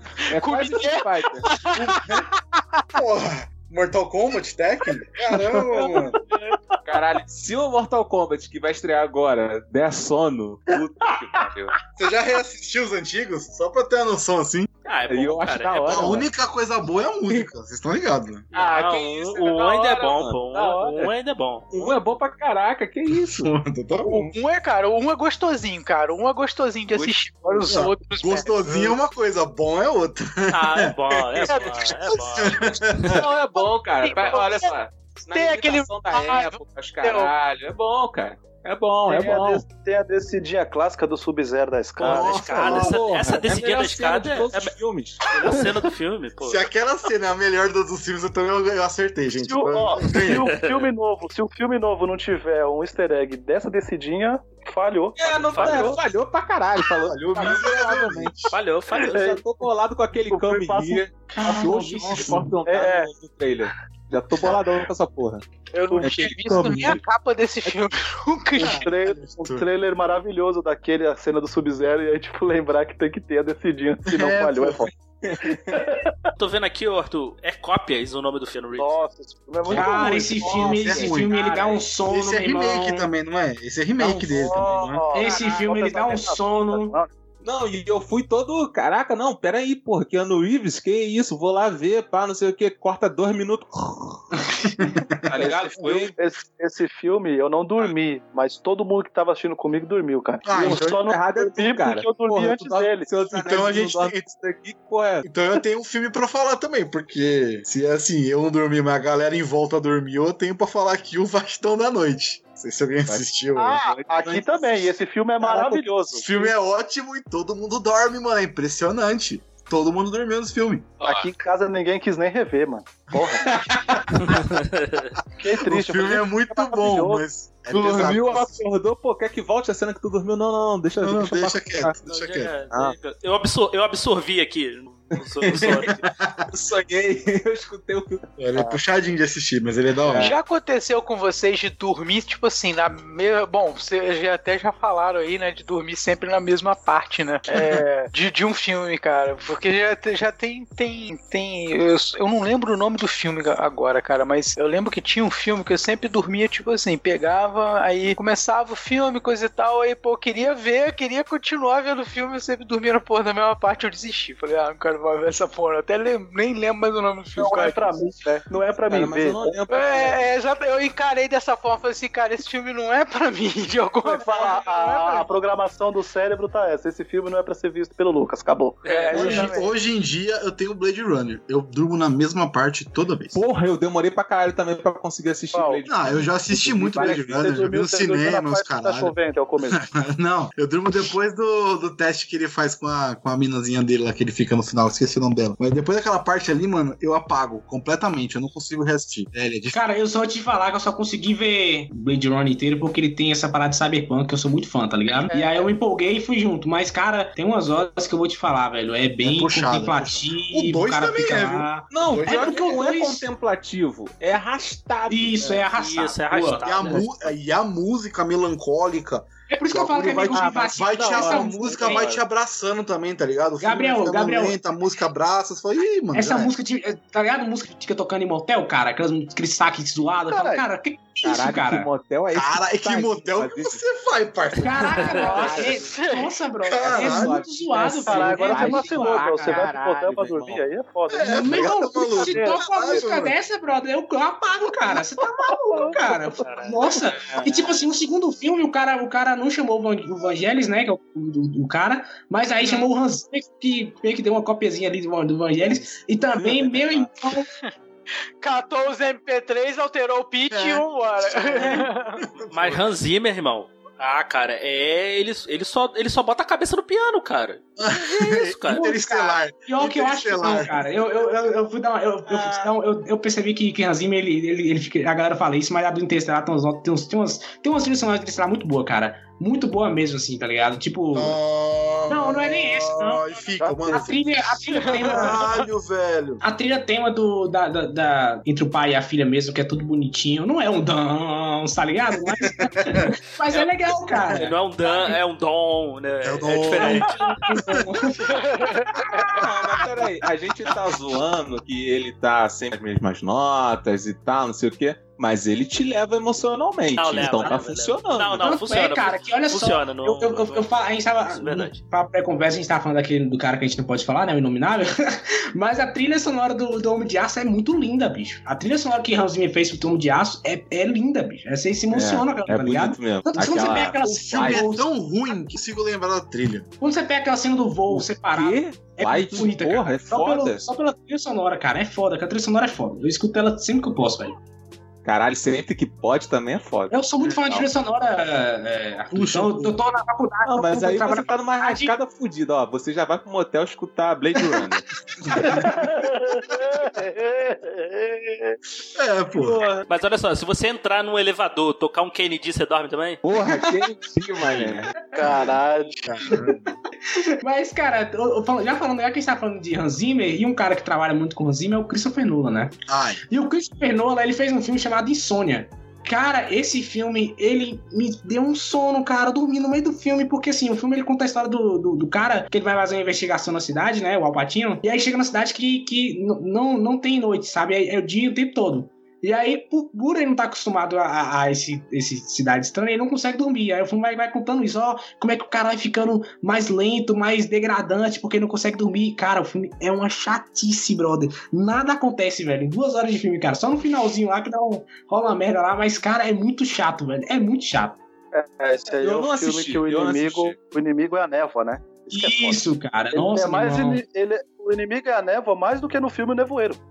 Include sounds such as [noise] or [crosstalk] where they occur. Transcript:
É quase Street Fighter. Porra! Mortal Kombat Tekken? [laughs] Caramba, mano. Caralho, se o Mortal Kombat que vai estrear agora der sono, puta que pariu. Você já reassistiu os antigos? Só pra ter a noção assim. Ah, é bom, Eu cara. acho da é hora. bom. A única coisa boa é a música, vocês estão ligados, [laughs] né? Ah, Não, que um- isso, O é da um ainda é hora, bom, mano, pô. da Um- hora. Um ainda é bom. Um é bom pra caraca, que isso? Então tá bom. Um é, cara, um é gostosinho, cara. Um é gostosinho de assistir. Agora os Gostoso. outros. né? Gostosinho é uma coisa, bom é outra. Ah, é bom, é bom, é bom. Não, é bom, cara. Vai, olha só. Na Tem aquele- limitação da época, os caralho. É bom, cara. É bom, é Tem a bom. des- Tem a descidinha clássica do Sub-Zero da escada. é Pô, Nossa, escada, essa- porra, essa é a descidinha melhor da escada cena de todos é- os filmes. A cena do filme, pô. Se aquela cena é a melhor das dos filmes, então eu, eu acertei, gente. Se o, ó, Eu ganhei. se o filme novo, se o filme novo não tiver um easter egg dessa descidinha, falhou. É, não falhou. Falhou. É, falhou pra caralho. Falou, Falhou miseravelmente. Falhou, falhou. Eu já tô bolado com aquele O come filme passa um- here, Yoshi corta É. no no trailer. Já tô boladão com essa porra. Eu não É tinha que visto come. nem a capa desse filme [laughs] nunca. Um trailer, um trailer maravilhoso daquele, a cena do Sub-Zero, e aí, tipo, lembrar que tem que ter a descidinha, se não É, falhou, pô. é foda. Tô vendo aqui, ô, Arthur, é cópias o nome do filme Reeves. Nossa, esse filme é muito Cara, ruim. esse Nossa, filme, é esse ruim, filme ele cara. dá um sono, Esse é meu remake irmão. também, não é? Esse é remake Não, dele também, não é? Esse filme ele dá um sono. Não, e eu fui todo. Caraca, não, peraí, porra, Keanu Reeves, que isso? Vou lá ver, pá, não sei o que, corta dois minutos. tá ligado? Foi. Esse, esse filme eu não dormi, mas todo mundo que tava assistindo comigo dormiu, cara. Ah, eu então só não errado é dormi tu, cara. porque eu dormi Porra, tu tá antes dorme- dele. seus Então a anéis não gente dormem tem- isso é daqui, porra. Então eu tenho um filme pra falar também, porque se assim, eu não dormi, mas a galera em volta dormiu, eu tenho pra falar aqui o Vastão da Noite. Não sei se alguém assistiu. né? Ah, aqui também, e esse filme é maravilhoso. Esse filme é ótimo e todo mundo dorme, mano. É impressionante. Todo mundo dormiu nesse filme. Aqui em casa ninguém quis nem rever, mano. Porra. Fiquei triste. o filme é eu muito é bom, maravilhoso. mas. É Tu pesado. dormiu, acordou, pô, quer que volte a cena que tu dormiu? Não, não, não, deixa Não, não, eu deixa passar. quieto, Não, deixa já- quieto. já- Eu, absor- eu absorvi aqui. o so- o Sonic. Eu sonhei, eu escutei o que. Ele é puxadinho de assistir, mas ele é da hora. Já aconteceu com vocês de dormir, tipo assim, na mesma. Bom, vocês já- até já falaram aí, né? De dormir sempre na mesma parte, né? [laughs] É, de, de um filme, cara. Porque já, te- já tem. tem, tem eu, eu não lembro o nome do filme ga- agora, cara, mas eu lembro que tinha um filme que eu sempre dormia, tipo assim, pegava, aí começava o filme, coisa e tal, aí, pô, eu queria ver, eu queria continuar vendo o filme, eu sempre dormia na porra da mesma parte, eu desisti. Falei, ah, não quero mais ver essa porra. Eu até lem- nem lembro mais o nome do filme. Não cara. é pra mim, né? Não é pra Cara, mim mas ver. eu não lembro. É, é, exato, eu encarei dessa forma, falei assim, cara, esse filme não é pra mim, [laughs] de alguma Fala, forma. a, a- a programação do cérebro tá essa. Esse filme não é pra ser visto pelo Lucas. Acabou. É, Hoje, exatamente. hoje em dia eu tenho Blade Runner. Eu durmo na mesma parte toda vez. Porra, eu demorei pra caralho também pra conseguir assistir Qual? Blade. Ah, eu já assisti muito Parece Blade que Runner, já você vi dormiu, no você dormiu na cinema, os parte que Tá caralho. chovendo, é o [laughs] começo. [laughs] Não, eu durmo depois do, do teste que ele faz com a, com a minazinha dele lá que ele fica no final, esqueci o nome dela. Mas depois daquela parte ali, mano, eu apago completamente, eu não consigo reassistir. É, ele é difícil. Cara, eu só te falar que eu só consegui ver Blade Runner inteiro porque ele tem essa parada de Cyberpunk, que eu sou muito fã, tá ligado? E aí eu me empolguei e fui junto. Mas, cara, tem umas horas que eu vou te falar, velho. É bem É puxado, contemplativo. é puxado. O dois cara também fica é, lá. Não, É pior que porque não é dois- contemplativo, é arrastado. Isso, é arrastado. Isso, é Boa. arrastado. E a, mu- e a música melancólica. É por isso que eu falo que é Vai meio te- contemplativo. Vai te, Essa a música música aí, vai te abraçando também, tá ligado? O filme Gabriel, fica Gabriel. Lento, a música abraça. Você fala, Ih, mano, Essa já é." música, de, tá ligado? Música que fica tocando em motel, cara. Aquelas, aqueles saques zoados. Eu falo, Caralho. cara, que que é isso, que cara? motel é esse? Cara, é que Tá, motel mas que isso- você vai, parceiro. Caraca, [laughs] Nossa. brother. Nossa, brother. É Caralho. muito zoado, É velho. Caralho, agora você Vai vacilou, lá, bro. Você vai pro caralho, hotel pra meu dormir, irmão. aí é foda. É, Meu tá irmão, ligado, maluco? se toca uma Caralho, música mano. dessa, brother, eu, eu apago, cara. Você tá maluco, cara. Nossa. E tipo assim, no segundo filme, o cara, o cara não chamou o Van- o Vangelis, né? Que é o, o- o cara, mas aí chamou o Hans Zimmer, que meio que deu uma copiazinha ali do, do Vangelis. E também, meu irmão, Catou os MP3, alterou o pitch É. e vambora. Mas Hans Zimmer, irmão. Ah, cara, é. Ele, ele, só, ele só bota a cabeça no piano, cara. É isso, [laughs] cara. Interestelar. pior que eu acho que não, Interestelar. cara. Eu, eu, eu, eu fui dar uma, eu, eu, fui- não, eu, eu percebi que, que Hans Zimmer, ele, ele, ele fica- a galera fala isso, mas a do Interestelar tem, uns, tem, uns, tem umas tem umas trilhas sonoras do Interestelar muito boa, cara. Muito boa mesmo, assim, tá ligado? Tipo... Não, não é nem essa, não. Ai, fica, mano. A trilha, a trilha tá tem uma- Tá Caralho, velho. A trilha tema do, da, da- da- entre o pai e a filha mesmo, que é tudo bonitinho. Não é um dance, tá ligado? [laughs] Mas, mas é legal, cara. Não é um dan, é um dom, né? É um dom. é diferente. Não, mas peraí, a gente tá zoando que ele tá sempre as mesmas notas e tal, não sei o quê, mas ele te leva emocionalmente. Não, leva, então tá leva, funcionando. leva. Não, Tanto funciona, é, cara, que olha só. Funciona, não. Eu, eu, eu, eu falo- a gente tava. Isso é verdade. Pra pré-conversa, a gente tava falando daquele do cara que a gente não pode falar, né? O Inominável. [laughs] Mas a trilha sonora do, do Homem de Aço é muito linda, bicho. A trilha sonora que Hans Zimmer fez pro Homem de Aço é, é linda, bicho. Você se emociona, cara, É tá ligado? bonito mesmo. Tanto que quando você pega Aquela... aquela O filme cena do é voo, tão ruim que consigo lembrar da trilha. quando você pega aquela cena do voo separado, Quê? É Vai, muito bonita, porra, cara. é só, foda. pelo- só pela trilha sonora, cara. É foda, que a trilha sonora é foda. Eu escuto ela sempre que eu posso, velho. Caralho, sempre que pode também é foda. Eu sou muito fã de trilha sonora, é, Arthur. Puxa. Então, eu tô na faculdade. Não, mas eu aí trabalho- você tá numa rascada fudida, ó. Você já vai pro motel escutar Blade Runner. [laughs] É, pô. Mas olha só, se você entrar num elevador, tocar um Kennedy, você dorme também? Porra, quentinho, mané. Caralho. Mas, cara, eu- eu falo- já falando, já que a gente tá falando de Hans Zimmer, e um cara que trabalha muito com Hans Zimmer é o Christopher Nolan, né? Ai, E o Christopher Nolan, ele fez um filme chamado Insônia. Cara, esse filme, ele me deu um sono, cara. Eu dormi no meio do filme, porque assim, o filme ele conta a história do, do, do cara que ele vai fazer uma investigação na cidade, né? O Alpatino. E aí chega na cidade que, que n- não, não tem noite, sabe? É, é o dia o tempo todo. E aí, por, por ele não estar acostumado a, a, a esse, esse cidade estranha, ele não consegue dormir. Aí o filme vai, vai contando isso, ó, como é que o cara vai ficando mais lento, mais degradante, porque ele não consegue dormir. Cara, o filme é uma chatice, brother. Nada acontece, velho. Em duas horas de filme, cara. Só no finalzinho lá que dá um, rola uma merda lá. Mas, cara, é muito chato, velho. É muito chato. É, esse aí Eu é um não filme assisti, que o eu não inimigo, o inimigo é a névoa, né? que é foda. Isso, cara. Ele Nossa, é [laughs] mais irmão. ini- ele- o inimigo é a névoa mais do que no filme Nevoeiro.